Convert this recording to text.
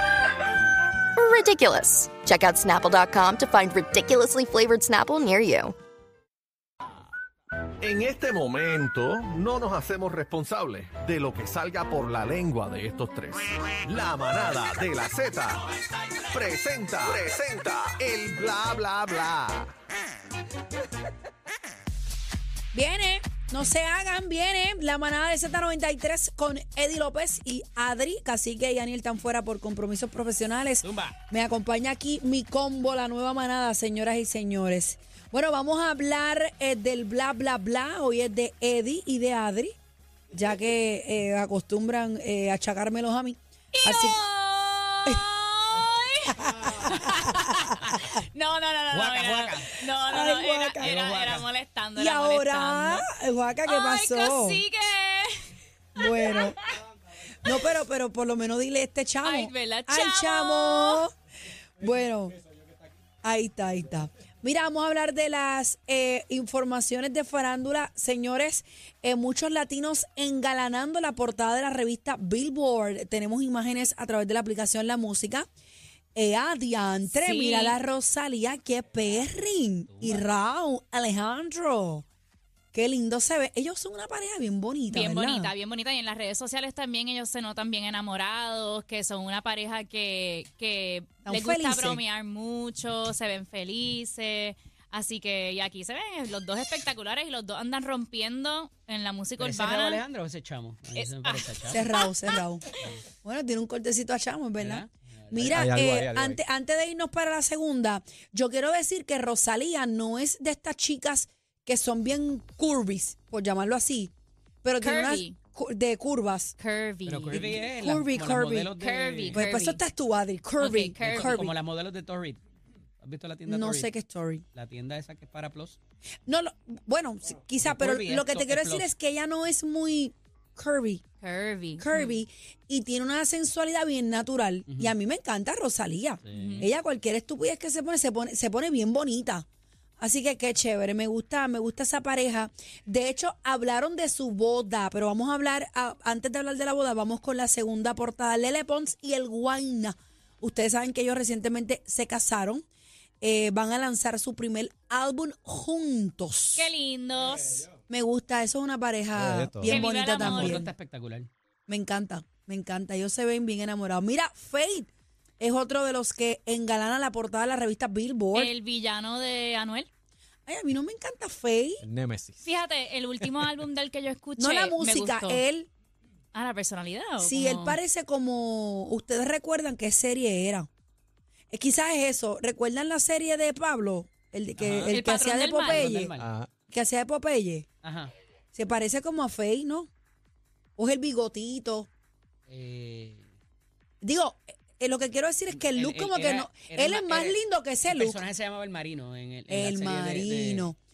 Ridiculous. Check out snapple.com to find ridiculously flavored Snapple near you. En este momento no nos hacemos responsables de lo que salga por la lengua de estos tres. La manada de la Z presenta, presenta el bla bla bla. Viene, no se hagan, viene la manada de Z93 con Eddie López y Adri, Cacique y Aniel están fuera por compromisos profesionales. Zumba. Me acompaña aquí mi combo, la nueva manada, señoras y señores. Bueno, vamos a hablar eh, del bla, bla, bla. Hoy es de Eddie y de Adri, ya que eh, acostumbran eh, achacármelos a mí. Así, No, no, no, no, no, Guaca, era- guaca. no, no, no, Ay, era, guaca. era, Guaca. era molestando, y era ahora, Juaca, ¿qué molestando. pasó? Ay, cacique. Bueno. No, pero, pero por lo menos dile este chamo. Ay, ¿verdad, Ay, chamo. chamo? Bueno. Ahí está, ahí está. Mira, vamos a hablar de las eh, informaciones de farándula. Señores, eh, muchos latinos engalanando la portada de la revista Billboard. Tenemos imágenes a través de la aplicación La Música. Eh, adiantre, Sí. mira la Rosalía, qué perrin. Y Raúl, Alejandro. Qué lindo se ve. Ellos son una pareja bien bonita. Bien ¿verdad? bonita, bien bonita. Y en las redes sociales también ellos se notan bien enamorados, que son una pareja que, que Están les gusta felices. bromear mucho, se ven felices. Así que, y aquí se ven los dos espectaculares y los dos andan rompiendo en la música ¿Ese Raúl urbana. Alejandro o ese chamo? A mí Es- se me parece a chamo. Cerrado, cerrado. Bueno, tiene un cortecito a chamos, ¿verdad? Mira, Hay algo eh, ahí, algo ahí. ante- antes de irnos para la segunda, yo quiero decir que Rosalía no es de estas chicas que son bien curvis, por llamarlo así, pero tiene unas Curvy. cu- de curvas. Curvy. Pero Curvy eh. es Curvy, la, como las curvy. modelos de- Curvy, Pues, pues eso estás tú, Adri. Curvy. Ok, curvy. curvy. Como las modelos de Torrid. ¿Has visto la tienda No Torrid? sé qué story. La tienda esa que es para Plus. No, lo- bueno, sí, quizá, Curvy pero es lo que te lo- quiero es lo- decir es que ella no es muy curvy. Curvy. curvy y tiene una sensualidad bien natural. Y a mí me encanta Rosalía. Ella cualquier estupidez que se pone, se pone, se pone bien bonita. Así que qué chévere, me gusta, me gusta esa pareja. De hecho, hablaron de su boda, pero vamos a hablar, a- antes de hablar de la boda, vamos con la segunda portada, Lele Pons y el Guayna. Ustedes saben que ellos recientemente se casaron, eh, van a lanzar su primer álbum juntos. Qué lindos. Me gusta, eso es una Eh, pareja de todo. Ah, bien Que viva el bonita amor. La foto también. está espectacular. Me encanta, me encanta. Ellos se ven bien enamorados. Mira, Fate es otro de los que engalana la portada de la revista Billboard. El villano de Anuel. Ay, a mí no me encanta Fate. Némesis. Fíjate, el último álbum del que yo escuché. No la me música, gustó. él. Ah, la personalidad. ¿o Sí, cómo? él parece como. Ustedes recuerdan qué serie era. Eh, quizás es eso. ¿Recuerdan la serie de Pablo? El, de que, el Ajá. El que patrón hacía de del mal. Patrón Popeye. del mal. Ah, Que hacía de Popeye. Ajá. Se parece como a Fate, ¿no? O es el bigotito. Eh, Digo, eh, lo que quiero decir es que el Él- look él como que era- no. era Él ma- es más era- lindo que ese el look. personaje se llamaba El Marino. En el, en El la serie de- de- marino.